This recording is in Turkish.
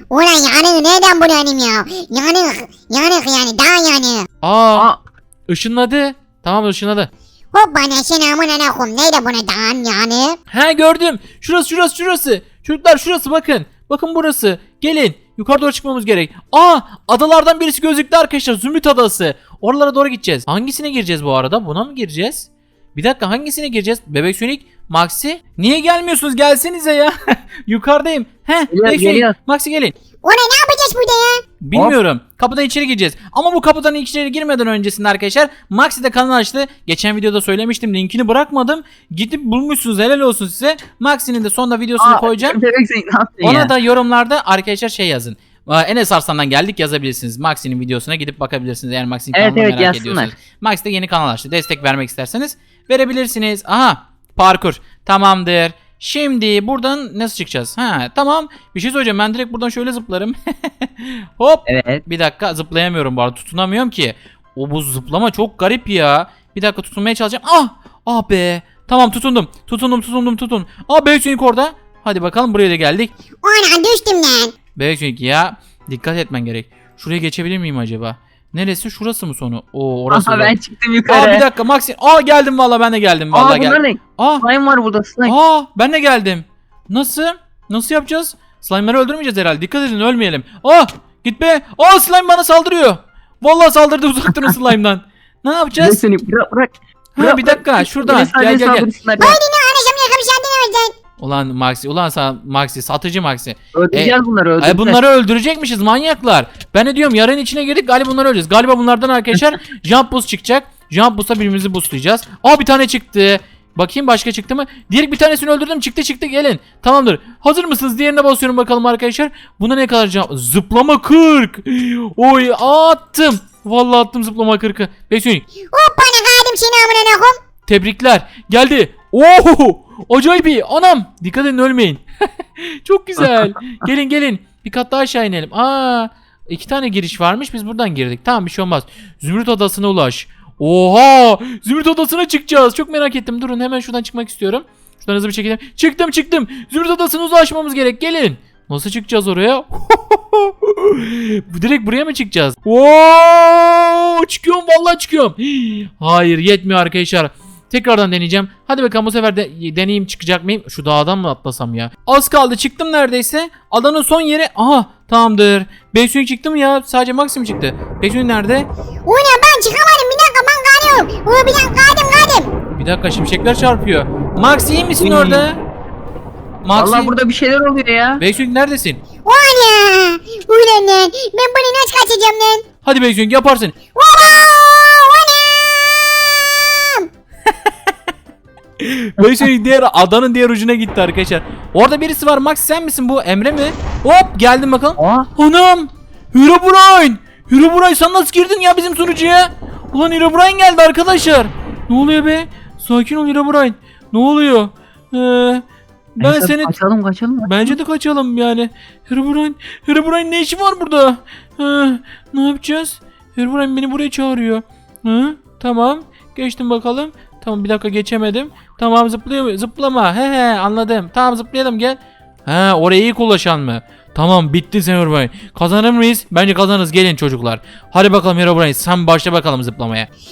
Ulan yanık nereden bulalım ya? Yanık. Yanık yani daha yanık. Aa, Aa, ışınladı. Tamam ışınladı. Hop bana sen aman anakum. Neydi buna dağın yanık? He gördüm. Şurası şurası şurası. Çocuklar şurası bakın. Bakın burası. Gelin. Yukarı doğru çıkmamız gerek. Aa adalardan birisi gözüktü arkadaşlar. Zümrüt adası. Oralara doğru gideceğiz. Hangisine gireceğiz bu arada? Buna mı gireceğiz? Bir dakika hangisine gireceğiz? Bebek Sonic, Maxi. Niye gelmiyorsunuz? Gelsenize ya. Yukarıdayım. He, geliyor. Maxi gelin. Ulan ne yapacağız burada ya? Bilmiyorum. Kapıdan içeri gireceğiz. Ama bu kapıdan içeri girmeden öncesinde arkadaşlar Maxi de kanal açtı. Geçen videoda söylemiştim. Linkini bırakmadım. Gidip bulmuşsunuz. Helal olsun size. Maxi'nin de sonunda videosunu aa, koyacağım. Ne Ona ya? da yorumlarda arkadaşlar şey yazın. Aa, Enes Arslan'dan geldik yazabilirsiniz. Maxi'nin videosuna gidip bakabilirsiniz eğer Maxi'nin Evet, kanalını evet, merak yazsınlar. ediyorsanız. Max de yeni kanal açtı. Destek vermek isterseniz verebilirsiniz. Aha parkur. Tamamdır. Şimdi buradan nasıl çıkacağız? Ha tamam. Bir şey söyleyeceğim. Ben direkt buradan şöyle zıplarım. Hop. Evet. Bir dakika zıplayamıyorum bu arada. Tutunamıyorum ki. O bu zıplama çok garip ya. Bir dakika tutunmaya çalışacağım. Ah! Ah be. Tamam tutundum. Tutundum tutundum tutun. Bebek Sonic orada. Hadi bakalım buraya da geldik. Ulan düştüm lan. Bebek Sonic ya. Dikkat etmen gerek. Şuraya geçebilir miyim acaba? Neresi? Şurası mı sonu? Oo orası. Aha ben çıktım Aa yukarı. bir dakika Maxi. Aa geldim valla ben de geldim valla Aa geldim. bunlar ne? Aa, Slime var burada slime. aa ben de geldim. Nasıl? Nasıl yapacağız? Slime'ları öldürmeyeceğiz herhalde. Dikkat edin ölmeyelim. Aa git be. Aa slime bana saldırıyor. Vallahi saldırdı uzak durun slime'dan. Ne Bebek yapacağız? seni bırak bırak. Ha, bir dakika şuradan. Beni sadece Gel gel gel. saldırsınlar ya. Ulan Maxi, ulan sana Maxi, satıcı Maxi. Öldüreceğiz bunları Ay öldüreceğiz. bunları öldürecekmişiz manyaklar. Ben ne diyorum yarın içine girdik galiba bunları öleceğiz. Galiba bunlardan arkadaşlar jump boost çıkacak. Jump boost'la birbirimizi boostlayacağız. Aa bir tane çıktı. Bakayım başka çıktı mı? Diğer bir tanesini öldürdüm. Çıktı çıktı gelin. Tamamdır. Hazır mısınız? Diğerine basıyorum bakalım arkadaşlar. Buna ne kadar jump? Zıplama 40. Oy attım. Vallahi attım zıplama 40'ı. Bekleyin. Hoppa ne kaydım seni amına. Tebrikler. Geldi. Oo! Acayip iyi. Anam. Dikkat edin ölmeyin. Çok güzel. gelin gelin. Bir kat daha aşağı inelim. Aa! iki tane giriş varmış. Biz buradan girdik. Tamam bir şey olmaz. Zümrüt adasına ulaş. Oha! Zümrüt adasına çıkacağız. Çok merak ettim. Durun hemen şuradan çıkmak istiyorum. Şuradan hızlı bir şekilde. Çıktım çıktım. Zümrüt adasına ulaşmamız gerek. Gelin. Nasıl çıkacağız oraya? Direkt buraya mı çıkacağız? Oo! Çıkıyorum vallahi çıkıyorum. Hayır yetmiyor arkadaşlar. Tekrardan deneyeceğim. Hadi bakalım bu sefer de deneyeyim çıkacak mıyım? Şu dağdan mı atlasam ya? Az kaldı çıktım neredeyse. Adanın son yeri. Aha tamamdır. Beysun çıktı mı ya? Sadece Maxim çıktı. Beysun nerede? O ne ben çıkamadım bir dakika ben kayıyorum. O bir dakika kaydım kaydım. Bir dakika şimşekler çarpıyor. Max iyi misin Hmm. orada? Max Valla burada bir şeyler oluyor ya. Beysun neredesin? O ne? Ulan lan ben bunu nasıl kaçacağım lan? Hadi Beysun yaparsın. Beysun diğer adanın diğer ucuna gitti arkadaşlar. Orada birisi var. Max sen misin bu? Emre mi? Hop geldim bakalım. Aa, Anam! Herobrine! Herobrine sen nasıl girdin ya bizim sunucuya? Ulan Herobrine geldi arkadaşlar. Ne oluyor be? Sakin ol Herobrine. Ne oluyor? Ee, ben neyse, seni... Kaçalım kaçalım. Bence de kaçalım yani. Herobrine, Herobrine ne işi var burada? Ee, ne yapacağız? Herobrine beni buraya çağırıyor. Hı? Tamam. Geçtim bakalım. Tamam bir dakika geçemedim. Tamam zıplıyor zıplama. He he anladım. Tamam zıplayalım gel. He oraya ilk ulaşan mı? Tamam bitti sen Herobrine. Kazanır mıyız? Bence kazanırız gelin çocuklar. Hadi bakalım Herobrine sen başla bakalım zıplamaya.